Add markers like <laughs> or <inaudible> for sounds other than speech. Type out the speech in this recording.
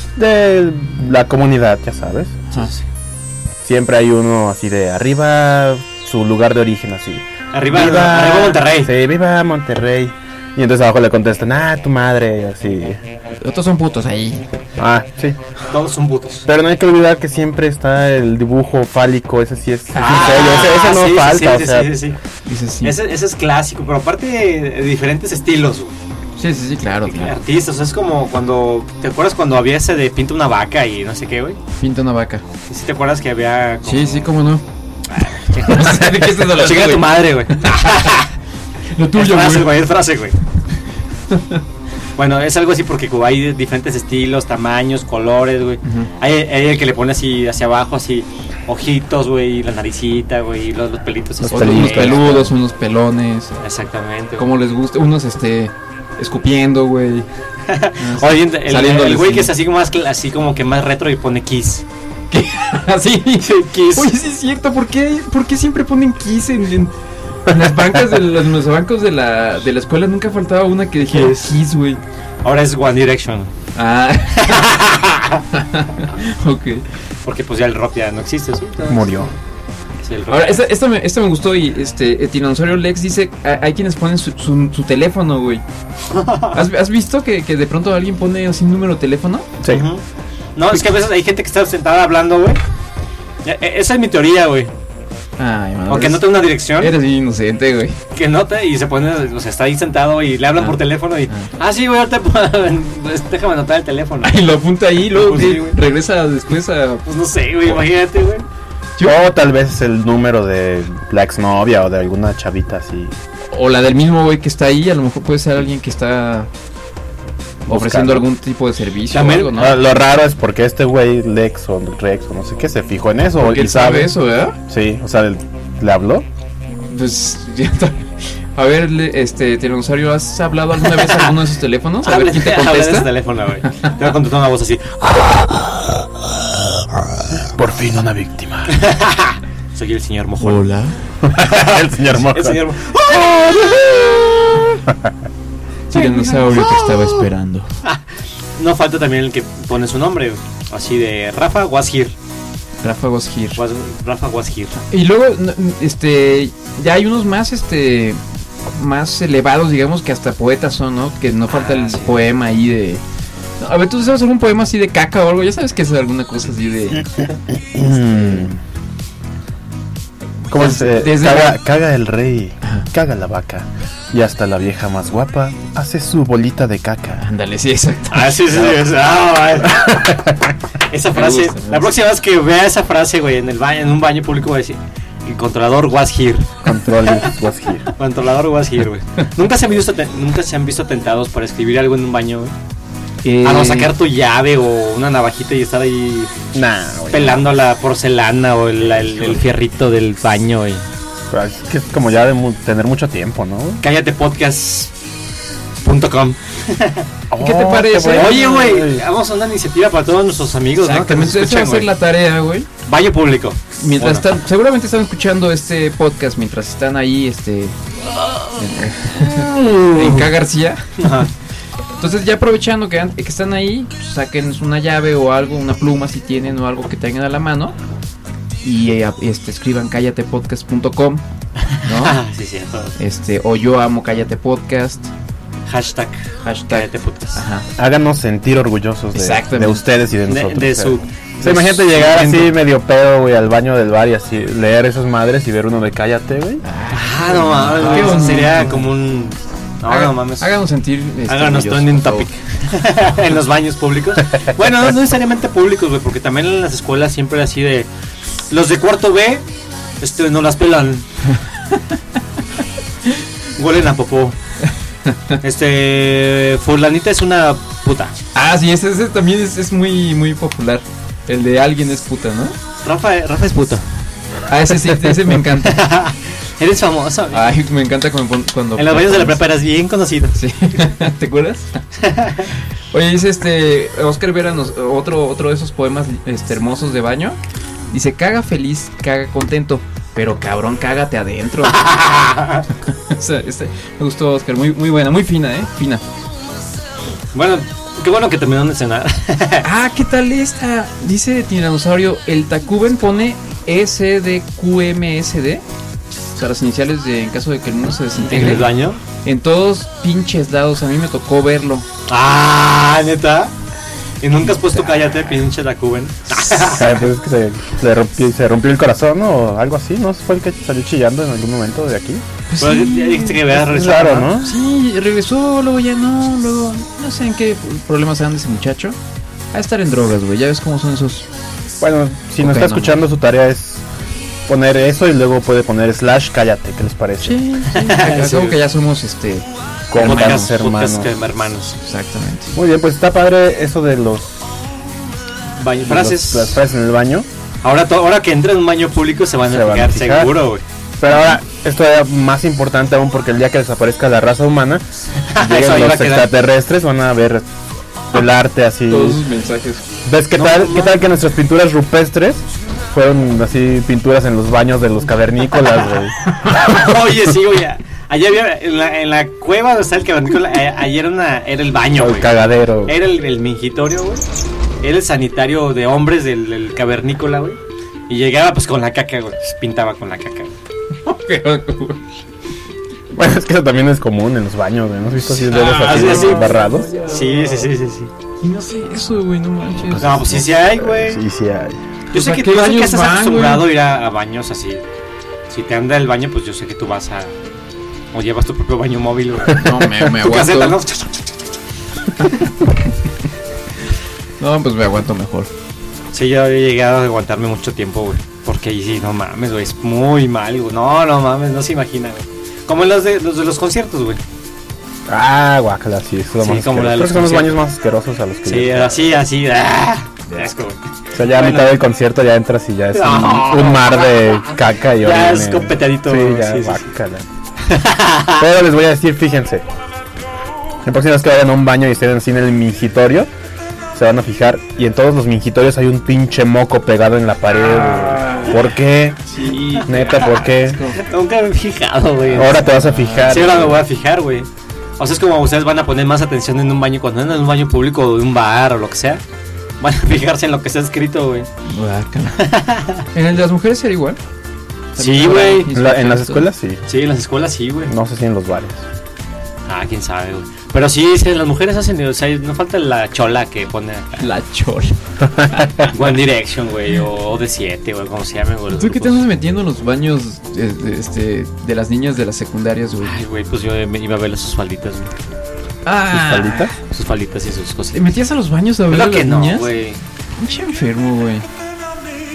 de la comunidad, ya sabes, Ah, sí. siempre hay uno así de arriba, su lugar de origen así. Arriba, arriba Monterrey. Sí, viva Monterrey. Y entonces abajo le contestan, ah, tu madre, y así. Otros son putos ahí. Ah, sí. Todos son putos. Pero no hay que olvidar que siempre está el dibujo fálico, ese sí es, ese es un sello, ese, ese no Ah, sí, sí, falta, sí, o sea. sí, sí, sí. Dice sí. Ese, ese es clásico, pero aparte de diferentes estilos, güey. Sí, sí, sí, claro, claro. Artistas, o sea, es como cuando. ¿Te acuerdas cuando había ese de pinta una vaca y no sé qué, güey? Pinta una vaca. ¿Sí te acuerdas que había como- <laughs> Sí, sí, cómo no. Ah, O sea, ¿de qué estás hablando, Chinga güey? tu madre, <laughs> güey. Lo Es tuyo, frase, güey. güey, es frase, güey. Bueno, es algo así porque como hay de diferentes estilos, tamaños, colores, güey. Ujú. hay, hay el que le pone así hacia abajo, así ojitos, güey, la naricita, güey, los, los pelitos. Los así. peludos, unos peludos, unos pelones. Exactamente. güey. Como les gusta. Unos, este. Escupiendo, <laughs> güey. Oye, el- el, Saliendo el del güey que cine. es así como, más, cl- así como que más retro y pone <laughs> Kiss. Así. Kiss. Oye, sí es cierto, ¿por qué, por qué siempre ponen Kiss en, en- en las bancas de los, en los bancos de la, de la escuela? Nunca faltaba una que dijera Kiss. Kiss, güey. Ahora es One Direction. Ah. <laughs> ok. Porque pues ya el rock ya no existe, ¿sí? Entonces, Murió. sí, el rock. Ahora, esta, esta me, esta me gustó y este, Tiranosaurio Lex dice, "Ah, hay quienes ponen su, su- su <laughs> teléfono, güey. ¿Has, has visto que, que de pronto alguien pone así un número de teléfono? Sí. Ujú. No, es que a veces hay gente que está sentada hablando, güey. E- e- Esa es mi teoría, güey. Ay, madre. Aunque no tenga una dirección, Eres bien inocente, güey. <laughs> que note y se pone, o sea, está ahí sentado y le hablan Ah. por teléfono y. Ah, sí, güey, ahorita pues, <laughs> déjame anotar el teléfono. Y lo apunta ahí y luego Pues sí, güey. regresa después a... Pues no sé, güey, imagínate, güey. O tal vez es el número de la exnovia o de alguna chavita así. O la del mismo güey que está ahí, a lo mejor puede ser alguien que está ofreciendo Buscando. algún tipo de servicio También- o algo, ¿no? Ah, Lo raro es porque este güey, Lex o Rex o no sé qué, se fijó en eso. Porque y él sabe eso, ¿verdad? Sí, o sea, le, le habló. Pues <laughs> ya está. A ver, le- este, Tiranosaurio, ¿has hablado alguna vez a alguno de sus teléfonos? A ver quién <laughs> te Habla de ese contesta. teléfono, güey. Te va a contestar una voz así. Por fin una víctima. Soy el señor mojón. <laughs> <laughs> el señor Mojo. El señor Mo- Tiranosaurio te estaba esperando. No falta también el que pone su nombre, güey. así de Rafa was here. Ráfagos Gir. Was- Rafa was here. Y luego, n- n- este, ya hay unos más, este, más elevados, digamos, que hasta poetas son, ¿no? Que no falta el sí. poema ahí de... A ver, ¿tú sabes algún poema así de caca o algo? Ya sabes que es alguna cosa así de... Mm. ¿Cómo es? Eh, Desde caga, la- caga el rey, caga la vaca. Y hasta la vieja más guapa hace su bolita de caca. Ándale, sí, exacto. Ah, sí, sí, sí. es- ah, vale. <laughs> Esa Me frase, gusta, la me gusta. próxima vez que vea esa frase, güey, en el baño, en un baño público, voy a decir, el controlador was here. <laughs> Control was here. Controlador was here, <laughs> güey. ¿Nunca, se han visto te- nunca se han visto tentados para escribir algo en un baño, güey. A Ah, Mm. Eh, no sacar tu llave o una navajita y estar ahí Nah, güey. pelando la porcelana o el, el- el fierrito del baño, güey. Pero Es que es como ya de mu- tener mucho tiempo, ¿no? Cállatepodcast.com qué te Oh, parece? bueno. Oye, güey, hagamos una iniciativa para todos nuestros amigos, ¿no? Que nos Exactamente, esa va a escuchan, ser güey. la tarea, güey. Baño público. Mientras Bueno. están, seguramente están escuchando este podcast mientras están ahí, este, Uh. en K. García. Ajá. Entonces ya aprovechando que, an- que están ahí, pues, saquen una llave o algo, una pluma si tienen o algo que tengan a la mano y eh, este, escriban cállatepodcast.com, ¿no? <laughs> Ah, sí, sí, Este, o yo amo cállate podcast, Hashtag hashtag. Cállate Podcast. Ajá. Háganos sentir orgullosos de, Exactamente. de ustedes y de De, nosotros. de o sea. su. O de sea, imagínate su llegar así momento. medio pedo, güey, al baño del bar y así leer esas madres y ver uno de cállate, <laughs> güey. Ah, no mames, Qué güey, bonito. Sería como un. No, Haga- no mames. Háganos sentir. este, Háganos trending orgullosos, por favor. <laughs> topic <laughs> en los baños públicos. Bueno, no, no necesariamente públicos, güey, porque también en las escuelas siempre así de los de cuarto B, este, no las pelan. <laughs> Huelen a popó. Este, fulanita es una puta. Ah, sí, ese, ese también es, es muy, muy popular. El de alguien es puta, ¿no? Rafa, Rafa es puta. Ah, ese sí, ese me encanta. <laughs> Eres famoso. güey. Ay, me encanta cuando. pon- cuando en los baños de la prepa eras bien conocido. Sí, <laughs> <laughs> ¿te acuerdas? Oye, dice este Oscar Vera nos- otro, otro de esos poemas este, hermosos de baño. Dice, caga feliz, caga contento, pero cabrón, <laughs> cágate adentro. <laughs> O sea, este, me gustó Oscar, muy, muy buena, muy fina, ¿eh? Fina. <laughs> Bueno, qué bueno que terminaron de <laughs> cenar. Ah, ¿qué tal esta? Dice Tiranosaurio, el Tacuben pone E SDQMSD, o sea, las iniciales de en caso de que el mundo se en desintegre. el baño. En todos pinches lados, a mí me <laughs> tocó verlo. Ah, neta. Y nunca has puesto cállate, pinche Tacuben. Ah, pues es que se, le rompió, se rompió el corazón ¿no? o algo así, ¿no? Fue el que salió chillando en algún momento de aquí. Pues Pero sí. ya dijiste que veas Es regresar. raro, ¿no? Sí, regresó, luego ya no, luego no sé en qué problemas anda ese muchacho. A estar en drogas, güey, ya ves cómo son esos. Bueno, si nos Ok, está no. escuchando, su tarea es poner eso y luego puede poner slash cállate, ¿qué les parece? <laughs> Sí, sí, ya- Sí. como que ya somos este. Podcast- Como podcast hermanos. Pues que- hermanos. Exactamente. Muy bien, pues está padre eso de los Ba- de frases. los- las frases en el baño. Ahora, to- ahora que entra en un baño público se van Se a van a fijar fijar. seguro, <laughs> güey. Pero ahora, esto es más importante aún porque el día que desaparezca la raza <laughs> humana, Eso lleguen ahí va a los quedar. extraterrestres, van a ver el arte así. Todos sus mensajes. ¿Ves qué No, tal, no. qué tal que nuestras pinturas rupestres fueron así pinturas en los baños de los cavernícolas, <laughs> güey? Oye, sí, güey. a- Allá había, en la, en la cueva donde está el cavernícola, a- eh, ayer era una- era el baño, O güey. el cagadero. Era el, el mingitorio, güey. Era el sanitario de hombres del, del cavernícola, güey. Y llegaba pues con la caca, güey. Se Pintaba con la caca. güey. Bueno, es que eso también es común en los baños, güey. ¿No has visto así Sí. dedos Ah, así sí, sí. barrados? Sí, sí, sí, sí, sí. Y no sé eso, güey, no manches. No, pues sí, sí hay, güey. Sí, sí hay. Yo Pues, sé ¿a que qué tú yo sé que baños estás van, acostumbrado a güey? ir a, a baños así. Si te anda el baño, pues yo sé que tú vas a. O llevas tu propio baño móvil, <laughs> güey. No, me, me Tu caseta, ¿no? aguanto. No, pues me aguanto mejor. Sí, yo había llegado a aguantarme mucho tiempo, güey. Porque ahí sí, no mames, güey. Es muy mal, güey. No, no mames, no se imagina, güey. Como en los de los, de los conciertos, güey. Ah, guácala, sí, es lo Sí, más como asqueroso. la de Creo los que son los conciertos. baños más asquerosos a los que Sí, yo- así, así. ¡ah! De asco, güey. O sea, ya a Bueno. mitad del concierto ya entras y ya es un, No. un mar de caca y Ya orines. es competadito, Sí, sí, ya, sí, sí. <laughs> guácala. Pero les voy a decir, fíjense. La próxima vez que vayan a un baño y estén así en el mingitorio, se van a fijar. Y en todos los mingitorios hay un pinche moco pegado en la pared. güey. ¿Por qué? Ah. Sí. Neta, ¿por qué? Nunca me he fijado, güey. Ahora te vas a fijar. Sí, ahora me voy a fijar, güey. O sea, es como ustedes van a poner más atención en un baño cuando andan en un baño público o de un bar o lo que sea. <laughs> Van a fijarse en lo que está escrito, güey. Ah, <laughs> en el de las mujeres era igual. Sí, güey. En la- en las escuelas sí. Sí, en las escuelas sí, güey. No sé si en los bares. Ah, quién sabe, güey. Pero sí, sí, las mujeres hacen, o sea, no falta la chola que pone acá. La chola. One Direction, güey, o de 7, güey, como se llame, güey. los ¿Tú qué te grupos. andas metiendo en los baños eh, de, este, de las niñas de las secundarias, güey? Ay, güey, pues yo me iba a ver sus falditas, güey. ¿Pistolita? Sus falditas y sus Ah. ¿Te cositas. metías a los baños a ver a Claro las que no, niñas? güey. Pinche enfermo, güey.